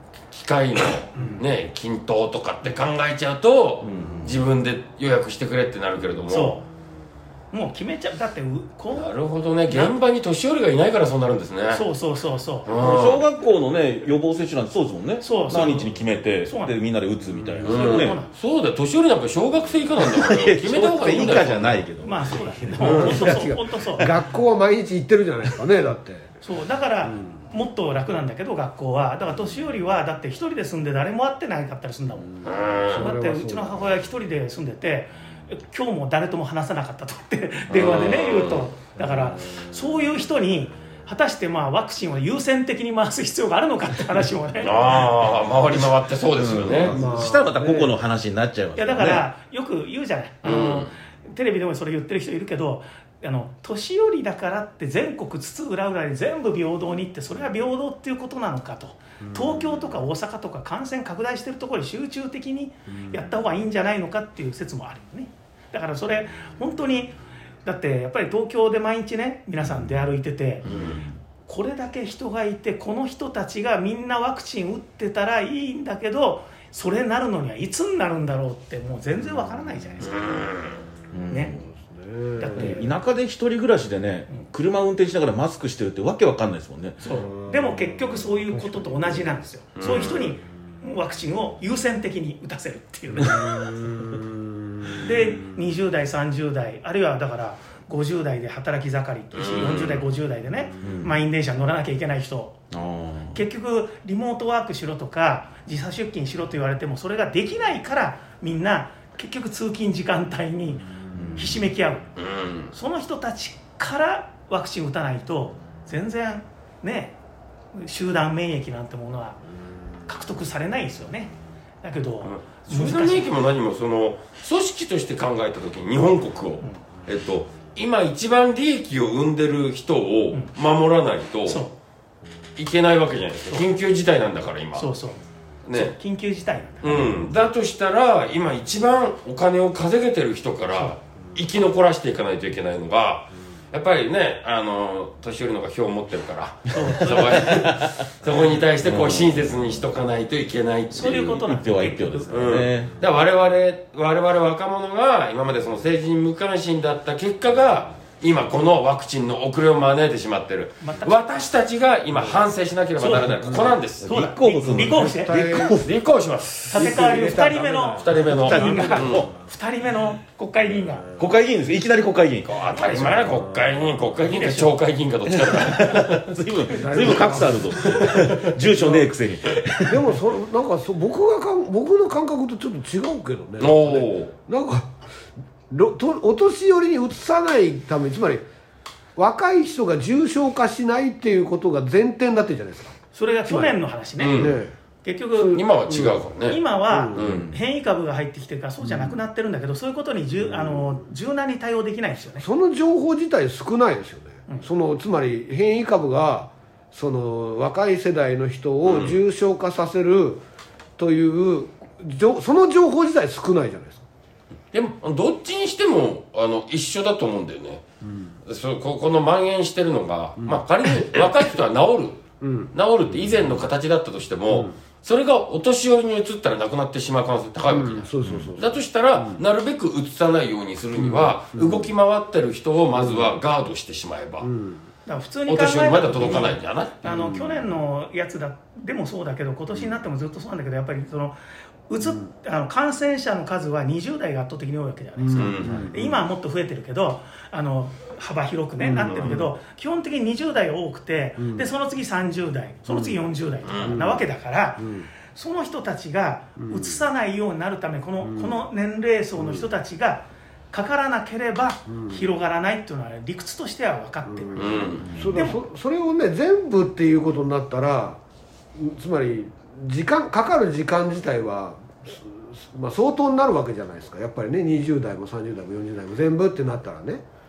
機械の、ね均等とかって考えちゃうと、自分で予約してくれってなるけれどもそうもう決めちゃうだってうこなうるほどね現場に年寄りがいないからそうなるんですねそうそうそうそう、うん小学校のね予防接種なんてそうですもんねそうそう何日に決めてそうなんでですみんなで打つみたいな、うんねそうなんそうだよ年寄りなんか小学生以下なんだから決めた方がいいんだよ以下じゃないけど、まあそうだけど本当違そうう本当そう学校は毎日行ってるじゃないですかねだってそうだから、もっと楽なんだけど学校はだから年寄りはだって一人で住んで誰も会ってなかったりするんだもんうんだってうちの母親一人で住んでて今日も誰とも話さなかったと言って電話でねうん言うとだからそういう人に果たしてまあワクチンを優先的に回す必要があるのかって話もね ああ回り回ってそうですよね、まあそしたらまた個々の話になっちゃいますいやよだねからよく言うじゃない、あうのんテレビでもそれ言ってる人いるけどあの年寄りだからって全国津々浦々で全部平等にってそれは平等っていうことなのかと、東京とか大阪とか感染拡大してるところに集中的にやった方がいいんじゃないのかっていう説もあるよねだからそれ本当にだってやっぱり東京で毎日ね皆さん出歩いてて、これだけ人がいてこの人たちがみんなワクチン打ってたらいいんだけどそれなるのにはいつになるんだろうってもう全然わからないじゃないですか、ねだって田舎で一人暮らしでね車運転しながらマスクしてるってわけわかんないですもんねそうでも結局そういうことと同じなんですよ、そういう人にワクチンを優先的に打たせるっていうね、で20代30代あるいはだから50代で働き盛りとし40代50代でね、満員電車に乗らなきゃいけない人ああ結局リモートワークしろとか時差出勤しろと言われてもそれができないからみんな結局通勤時間帯にひしめき合ううんその人たちからワクチン打たないと全然ね集団免疫なんてものは獲得されないですよねだけど集団難し免い疫も何もその組織として考えた時に日本国を、えっと今一番利益を生んでる人を守らないとそういけないわけじゃないですか緊急事態なんだから今そうそうそうね緊急事態なんだうんだとしたら今一番お金を稼げてる人から生き残らしていかないといけないのがやっぱりねあの年寄りの方が票を持ってるからそこにそこに対してこう親切にしとかないといけないっていうそういうことなん一です票よは一票ですかうらんね、だから我々我々若者が今までその政治に無関心だった結果が今このワクチンの遅れを招いてしまってる全く私たちが今反省しなければならないここなんですそうだ立候補するの立候補して立立候補しますて替わりを2人目の2人目の二人議員がうん2人目の国会議員が国会議員ですよいきなり国会議員当たり前だ国会議員国会議員か町会議員かどっちか だずいぶんずいぶん格差あるぞ住所ねえくせにでもそなんかそ僕がかん僕の感覚とちょっと違うけどねおおなんかろとお年寄りにうつさないためにつまり若い人が重症化しないっていうことが前提になってるじゃないですか、それが去年の話ね、うんねえ結局今は違うからね今はん変異株が入ってきてるからそうじゃなくなってるんだけど、そういうことにじゅあの柔軟に対応できないんですよね。その情報自体少ないですよね、そのつまり変異株がその若い世代の人を重症化させるという、じょその情報自体少ないじゃないですかでもどっちにしてもあの一緒だと思うんだよね、そうここの蔓延してるのが、まあ、仮に若い人は治る、治るって以前の形だったとしても、それがお年寄りに移ったらなくなってしまう可能性高いわけじゃない、そうそうそう、だとしたら、なるべく移さないようにするには、動き回ってる人をまずはガードしてしまえば、から普通にお考えた年寄りまだ時に届かないんじゃないあの去年のやつだでもそうだけど今年になってもずっとそうなんだけどやっぱりそのうつあの感染者の数は20代が圧倒的に多いわけじゃないですか、うんで今はもっと増えてるけどあの幅広くね、なってるけど基本的に20代が多くて、でその次30代その次40代とかなわけだから、その人たちがうつさないようになるためこの,、この年齢層の人たちがかからなければ広がらないっていうのは理屈としては分かってる、うんそれそそれをね全部っていうことになったらんつまり時間かかる時間自体は、すすまあ、相当になるわけじゃないですかやっぱりね20代も30代も40代も全部ってなったらね